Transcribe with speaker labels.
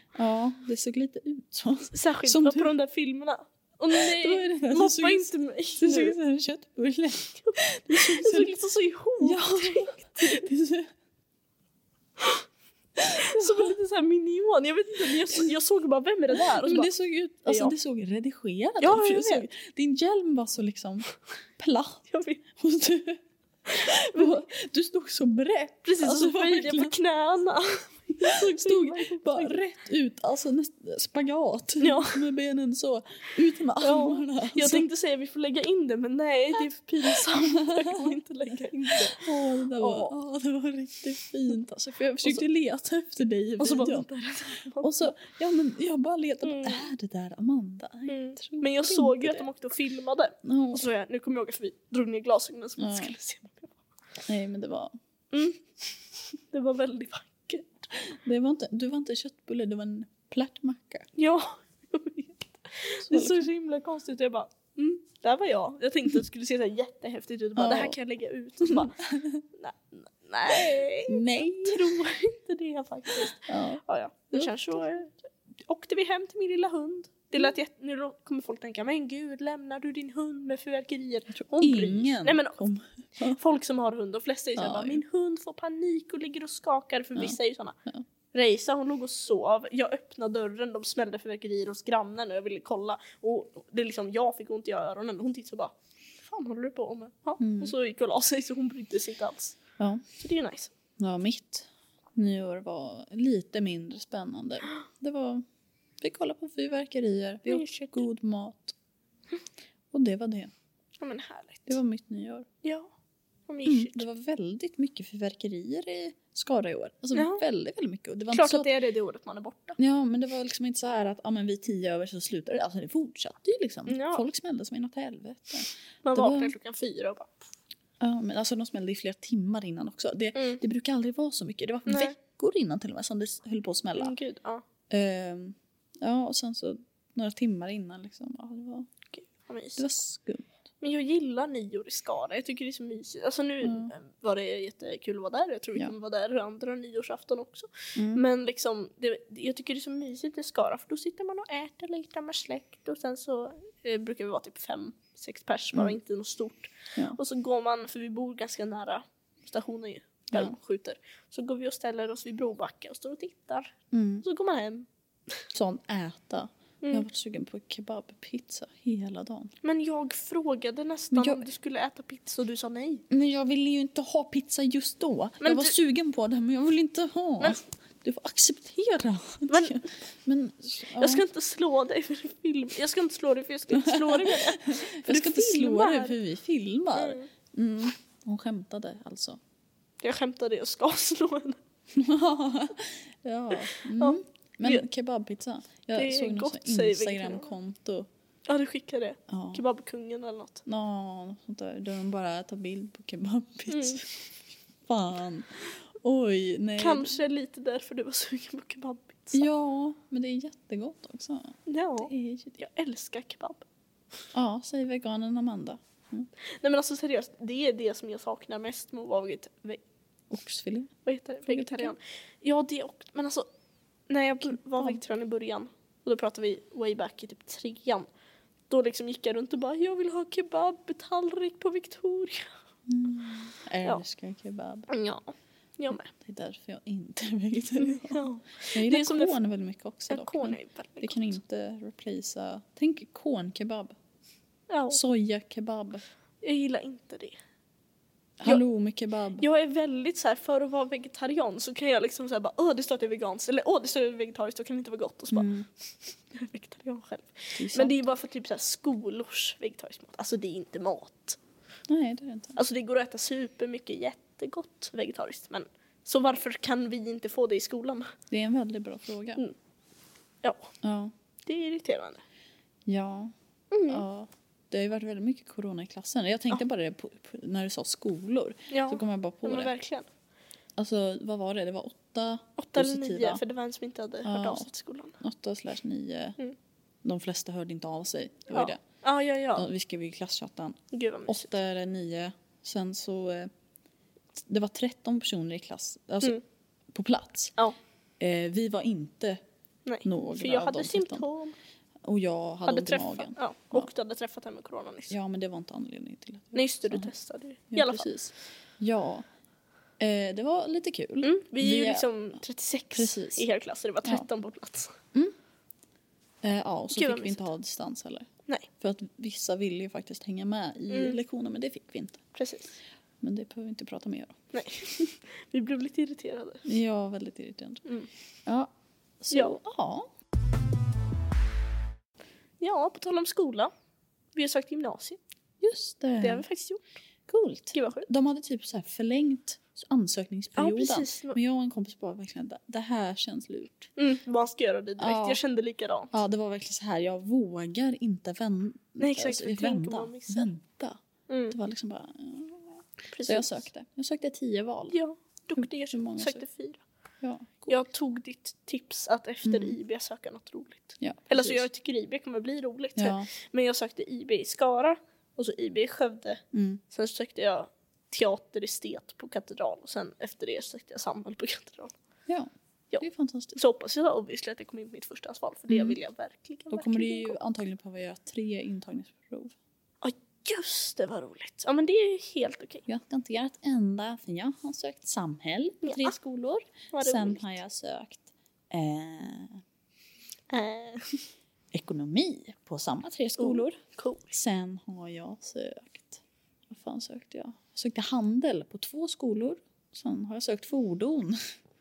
Speaker 1: Ja. det såg lite ut så.
Speaker 2: Särskilt
Speaker 1: Som
Speaker 2: på
Speaker 1: du.
Speaker 2: de där filmerna. Åh
Speaker 1: Det var
Speaker 2: nej,
Speaker 1: ju det där som såg
Speaker 2: mobba
Speaker 1: ut-
Speaker 2: inte mig
Speaker 1: Det såg
Speaker 2: nu.
Speaker 1: ut som en köttbulle.
Speaker 2: Jag såg liksom så ihop.
Speaker 1: Ja, det såg-
Speaker 2: Som en liten så här minion. Jag, vet inte, men jag, så- jag såg bara vem är det där? Och så
Speaker 1: Men
Speaker 2: bara,
Speaker 1: det såg ut, alltså
Speaker 2: Ja.
Speaker 1: det såg redigerat ut.
Speaker 2: Ja,
Speaker 1: för
Speaker 2: jag
Speaker 1: det såg-
Speaker 2: vet.
Speaker 1: Din hjälm var så liksom platt.
Speaker 2: jag vet.
Speaker 1: Och du, och du stod så brett.
Speaker 2: Precis,
Speaker 1: Alltså,
Speaker 2: och så typ böjde jag på
Speaker 1: verkligen.
Speaker 2: knäna. Jag
Speaker 1: Stod
Speaker 2: filmen.
Speaker 1: bara rätt ut, alltså näst, spagat
Speaker 2: Ja.
Speaker 1: med benen så. Ut med
Speaker 2: Ja.
Speaker 1: armarna.
Speaker 2: Jag
Speaker 1: alltså.
Speaker 2: tänkte säga vi får lägga in det men nej det är för pinsamt. Jag kommer inte lägga in det.
Speaker 1: Åh, det, där var,
Speaker 2: Ja.
Speaker 1: åh, det var riktigt fint. Alltså, för jag försökte leta efter dig i
Speaker 2: Och så bara,
Speaker 1: videon. Och så, ja men jag bara letade.
Speaker 2: Mm.
Speaker 1: Är det där Amanda? Jag
Speaker 2: Mm.
Speaker 1: tror
Speaker 2: Men jag
Speaker 1: inte
Speaker 2: såg ju att
Speaker 1: det.
Speaker 2: de åkte och filmade.
Speaker 1: Ja,
Speaker 2: Och så jag, nu kommer jag ihåg att vi drog ner glasögonen så man
Speaker 1: Ja.
Speaker 2: inte skulle se.
Speaker 1: nej men det var,
Speaker 2: Det var väldigt vackert.
Speaker 1: det var inte, du var inte en köttbulle, du var en plärtmacka.
Speaker 2: Ja,
Speaker 1: Så
Speaker 2: det såg så himla konstigt ut. Jag bara, mm, där var jag. Jag tänkte att det skulle se så här jättehäftigt ut. Bara,
Speaker 1: Ja.
Speaker 2: Det här kan jag lägga ut. Och så bara, nej, nej.
Speaker 1: Nej.
Speaker 2: Jag tror inte det faktiskt.
Speaker 1: Ja.
Speaker 2: Ja, ja.
Speaker 1: Ja.
Speaker 2: Och sen så eh, åkte vi hem till min lilla hund. Det lät
Speaker 1: Mm.
Speaker 2: jätte... Nu lå- kommer folk tänka, men gud lämnar du din hund med fyrverkerier? Hon bryr sig.
Speaker 1: Ingen
Speaker 2: Nej, men,
Speaker 1: kom.
Speaker 2: Folk som har hund, de flesta är såhär,
Speaker 1: Ja,
Speaker 2: bara,
Speaker 1: jo.
Speaker 2: min hund får panik och ligger och skakar för
Speaker 1: Ja.
Speaker 2: vissa är ju såna.
Speaker 1: Ja.
Speaker 2: Reisa hon låg och sov, jag öppnade dörren, de smällde fyrverkerier hos grannen och jag ville kolla. Och det är liksom, jag fick ont i öronen och hon tittade så bara, fan håller du på med? Ja.
Speaker 1: Mm.
Speaker 2: Och så gick hon och la sig så hon brydde sig inte alls.
Speaker 1: Ja.
Speaker 2: Så det är ju nice.
Speaker 1: ja, mitt nyår var lite mindre spännande. Det var, vi kollade på fyrverkerier, vi åt
Speaker 2: Mysigt.
Speaker 1: god mat. Och det var det.
Speaker 2: Ja men härligt.
Speaker 1: Det var mitt nyår.
Speaker 2: Ja, vad
Speaker 1: Mm.
Speaker 2: mysigt.
Speaker 1: Det var väldigt mycket fyrverkerier i Skara i år. Alltså
Speaker 2: Ja.
Speaker 1: väldigt, väldigt mycket. Och Det var inte
Speaker 2: Klart
Speaker 1: så
Speaker 2: att det är det, det året man är borta.
Speaker 1: Ja, men det var liksom inte så här att ah, men vi är tio över så slutar det. Alltså det fortsatte ju liksom.
Speaker 2: Ja.
Speaker 1: Folk smällde som inåt helvete.
Speaker 2: Man
Speaker 1: Det var-
Speaker 2: vaknar klockan fyra och bara...
Speaker 1: Ja, men alltså de smällde i flera timmar innan också. Det,
Speaker 2: Mm.
Speaker 1: det brukar aldrig vara så mycket. Det var
Speaker 2: Nej.
Speaker 1: veckor innan till och med som det s- höll på att smälla.
Speaker 2: Mm, gud, ja.
Speaker 1: Ehm, ja, och sen så några timmar innan liksom. Ja, det, var,
Speaker 2: Gud, vad mysigt.
Speaker 1: det var skumt.
Speaker 2: Men jag gillar nyår i Skara. Jag tycker det är så mysigt. Alltså nu
Speaker 1: Mm.
Speaker 2: eh, var det jättekul att vara där. Jag tror vi
Speaker 1: Ja.
Speaker 2: kommer vara där andra nyårsafton också.
Speaker 1: Mm.
Speaker 2: Men liksom, det, jag tycker det är så mysigt i Skara för då sitter man och äter lite med släkt och sen så eh, brukar vi vara typ fem, sex pers bara,
Speaker 1: Mm.
Speaker 2: inte något stort.
Speaker 1: Ja.
Speaker 2: Och så går man, för vi bor ganska nära stationen ju, där
Speaker 1: Ja.
Speaker 2: de skjuter. Så går vi och ställer oss vid Brobacken och står och tittar.
Speaker 1: Mm.
Speaker 2: Och så går man hem.
Speaker 1: Sån äta. Jag har
Speaker 2: Mm.
Speaker 1: varit sugen på kebabpizza hela dagen.
Speaker 2: Men jag frågade nästan
Speaker 1: jag-
Speaker 2: om du skulle äta pizza och du sa nej.
Speaker 1: Men jag ville ju inte ha pizza just då.
Speaker 2: Men
Speaker 1: jag var
Speaker 2: du-
Speaker 1: sugen på det men jag ville inte ha.
Speaker 2: Men
Speaker 1: Du får acceptera.
Speaker 2: Men-
Speaker 1: Men, ja.
Speaker 2: Jag ska inte slå dig för film. Jag ska inte slå dig för jag ska inte slå dig med det.
Speaker 1: jag ska
Speaker 2: du
Speaker 1: inte slå
Speaker 2: filmar.
Speaker 1: dig för vi filmar.
Speaker 2: Mm.
Speaker 1: Mm. Hon skämtade alltså.
Speaker 2: Jag skämtade, jag ska slå henne.
Speaker 1: ja.
Speaker 2: Ja.
Speaker 1: Mm. Men
Speaker 2: Det-
Speaker 1: kebabpizza.
Speaker 2: det
Speaker 1: Jag
Speaker 2: är
Speaker 1: såg något
Speaker 2: gott, säger vi.
Speaker 1: Instagramkonto.
Speaker 2: Ja, du skickade det.
Speaker 1: Ja.
Speaker 2: Kebabkungen eller något.
Speaker 1: Ja, något sånt där. Där de bara tar bild på kebabpizza.
Speaker 2: Mm.
Speaker 1: Fan. Oj, nej.
Speaker 2: Kanske lite därför du var sugen på kebabpizza.
Speaker 1: Eh, Ja, men det är jättegott också.
Speaker 2: Ja.
Speaker 1: Det är ju det.
Speaker 2: Jag älskar kebab.
Speaker 1: Ja, säger veganen Amanda.
Speaker 2: Nej men alltså seriöst, det är det som jag saknar mest med att vara veget- ve-
Speaker 1: Oxfilé.
Speaker 2: vad heter det?
Speaker 1: Frågetecken.
Speaker 2: vegetarian. Ja det och, men alltså när jag var
Speaker 1: Ja.
Speaker 2: vegetarian i början och då pratade vi way back i typ trean. Då liksom gick jag runt och bara jag vill ha kebab, tallrik på Victoria.
Speaker 1: Jag
Speaker 2: Ja.
Speaker 1: Mm. älskar kebab.
Speaker 2: Ja, jag med.
Speaker 1: Det är därför jag inte är vegetarian.
Speaker 2: Ja.
Speaker 1: Jag
Speaker 2: Mm. Det
Speaker 1: gillar
Speaker 2: är som det-
Speaker 1: korn väldigt mycket också dock.
Speaker 2: Korn
Speaker 1: men
Speaker 2: är ju
Speaker 1: Det
Speaker 2: väldigt
Speaker 1: kan
Speaker 2: gott.
Speaker 1: inte replacea. Tänk kornkebab.
Speaker 2: Ja,
Speaker 1: Sojakebab.
Speaker 2: jag gillar inte det.
Speaker 1: Halloumikebab.
Speaker 2: Jag är väldigt så här, för att vara vegetarian så kan jag liksom säga bara åh det står att det är veganskt eller åh det står att det är vegetariskt då kan det inte vara gott och så bara
Speaker 1: Mm.
Speaker 2: jag är vegetarian själv.
Speaker 1: Det är
Speaker 2: Men det
Speaker 1: sant.
Speaker 2: är ju bara för typ så här, skolors vegetarisk mat. Alltså det är inte mat.
Speaker 1: Nej, det är det inte.
Speaker 2: Alltså det går att äta supermycket jättegott vegetariskt men så varför kan vi inte få det i skolan?
Speaker 1: Det är en väldigt bra fråga.
Speaker 2: Mm. Ja,
Speaker 1: Ja.
Speaker 2: det är irriterande.
Speaker 1: Ja.
Speaker 2: Mm.
Speaker 1: ja. Det har ju varit väldigt mycket corona i klassen. Jag tänkte bara det på, på, när du sa skolor.
Speaker 2: Ja,
Speaker 1: Så kom jag bara på
Speaker 2: men
Speaker 1: det.
Speaker 2: verkligen.
Speaker 1: Alltså vad var det? Det var åtta,
Speaker 2: Åtta eller
Speaker 1: Positiva.
Speaker 2: nio för det var en som inte hade hört
Speaker 1: Ja.
Speaker 2: av sig till skolan.
Speaker 1: åtta slash nio.
Speaker 2: Mm.
Speaker 1: De flesta hörde inte av sig. Det var
Speaker 2: Ja,
Speaker 1: ju det.
Speaker 2: ja, ja. ja.
Speaker 1: De- Vi skrev ju i klasschatten.
Speaker 2: Gud vad mysigt.
Speaker 1: Åtta eller nio. Sen så. eh, Det var 13 personer i klass. Alltså
Speaker 2: Mm.
Speaker 1: på plats.
Speaker 2: Ja.
Speaker 1: Eh, vi var inte
Speaker 2: Nej.
Speaker 1: några
Speaker 2: För jag
Speaker 1: av
Speaker 2: hade
Speaker 1: de 13.
Speaker 2: symptom.
Speaker 1: Och jag hade,
Speaker 2: Hade
Speaker 1: ont i
Speaker 2: träffat,
Speaker 1: magen.
Speaker 2: ja,
Speaker 1: Ja.
Speaker 2: och du hade träffat henne med corona nyss.
Speaker 1: Ja men det var inte anledningen till att
Speaker 2: Nej just det, du
Speaker 1: Ja.
Speaker 2: testade ju. I
Speaker 1: Ja,
Speaker 2: alla fall.
Speaker 1: precis. Ja. Eh, det var lite kul.
Speaker 2: Mm, vi är ju
Speaker 1: Vi är-
Speaker 2: liksom 36
Speaker 1: Precis.
Speaker 2: i hela klassen, det var
Speaker 1: Ja.
Speaker 2: 13 på plats.
Speaker 1: Eh, ja, och så
Speaker 2: Gud, vad
Speaker 1: fick vi
Speaker 2: mysigt.
Speaker 1: inte ha distans heller.
Speaker 2: Nej.
Speaker 1: För att vissa ville ju faktiskt hänga med i
Speaker 2: Mm.
Speaker 1: lektionen men det fick vi inte.
Speaker 2: Precis.
Speaker 1: Men det behöver vi inte prata mer om.
Speaker 2: Vi blev lite irriterade.
Speaker 1: Ja, väldigt irriterande.
Speaker 2: Mm.
Speaker 1: Ja. Så,
Speaker 2: Ja.
Speaker 1: ja.
Speaker 2: Ja, på tal om skola. Vi har sökt gymnasiet.
Speaker 1: Just det.
Speaker 2: Det har vi faktiskt gjort.
Speaker 1: Coolt.
Speaker 2: Gud vad sjukt.
Speaker 1: De hade typ så här förlängt ansökningsperioden.
Speaker 2: Ja, precis.
Speaker 1: Men jag och en kompis bara verkligen det- det här känns lurt.
Speaker 2: Mm, man ska göra det direkt.
Speaker 1: Ja.
Speaker 2: Jag kände likadant.
Speaker 1: Ja, det var verkligen så här. Jag vågar inte vän-
Speaker 2: Nej, exakt, för tänk om
Speaker 1: vända.
Speaker 2: man missar.
Speaker 1: Vänta.
Speaker 2: Mm,
Speaker 1: Det var liksom bara... ja.
Speaker 2: precis.
Speaker 1: Så jag sökte. Jag sökte tio val.
Speaker 2: Ja, duktig.
Speaker 1: Hur många
Speaker 2: Jag sökte fyra.
Speaker 1: Ja,
Speaker 2: Mm. Jag tog ditt tips att efter
Speaker 1: Mm.
Speaker 2: IB söka något roligt.
Speaker 1: ja
Speaker 2: Eller så
Speaker 1: precis.
Speaker 2: jag tycker IB kommer bli roligt.
Speaker 1: Ja.
Speaker 2: Men jag sökte IB i Skara och så IB i Skövde.
Speaker 1: Mm.
Speaker 2: Sen sökte jag teater estet på katedral och sen efter det sökte jag samhäll på katedral.
Speaker 1: Ja.
Speaker 2: Ja.
Speaker 1: det är fantastastiskt.
Speaker 2: Så hoppas jag obviously att jag kommer in på mitt förstahandsval för det
Speaker 1: Mm.
Speaker 2: vill jag verkligen.
Speaker 1: Då kommer du
Speaker 2: verkligen gå.
Speaker 1: ju antagligen behöva göra tre intagningsprov.
Speaker 2: Ja just det, vad roligt. Ja men det är ju helt okej.
Speaker 1: Jag ska inte göra ett enda för jag har sökt samhäll på
Speaker 2: Ja.
Speaker 1: tre skolor.
Speaker 2: Vad
Speaker 1: Sen
Speaker 2: roligt.
Speaker 1: har jag sökt eh,
Speaker 2: Eh,
Speaker 1: ekonomi på samma
Speaker 2: Oh,
Speaker 1: tre skolor.
Speaker 2: cool.
Speaker 1: Sen har jag sökt, vad fan sökte jag? Jag sökte handel på två skolor. Sen har jag sökt fordon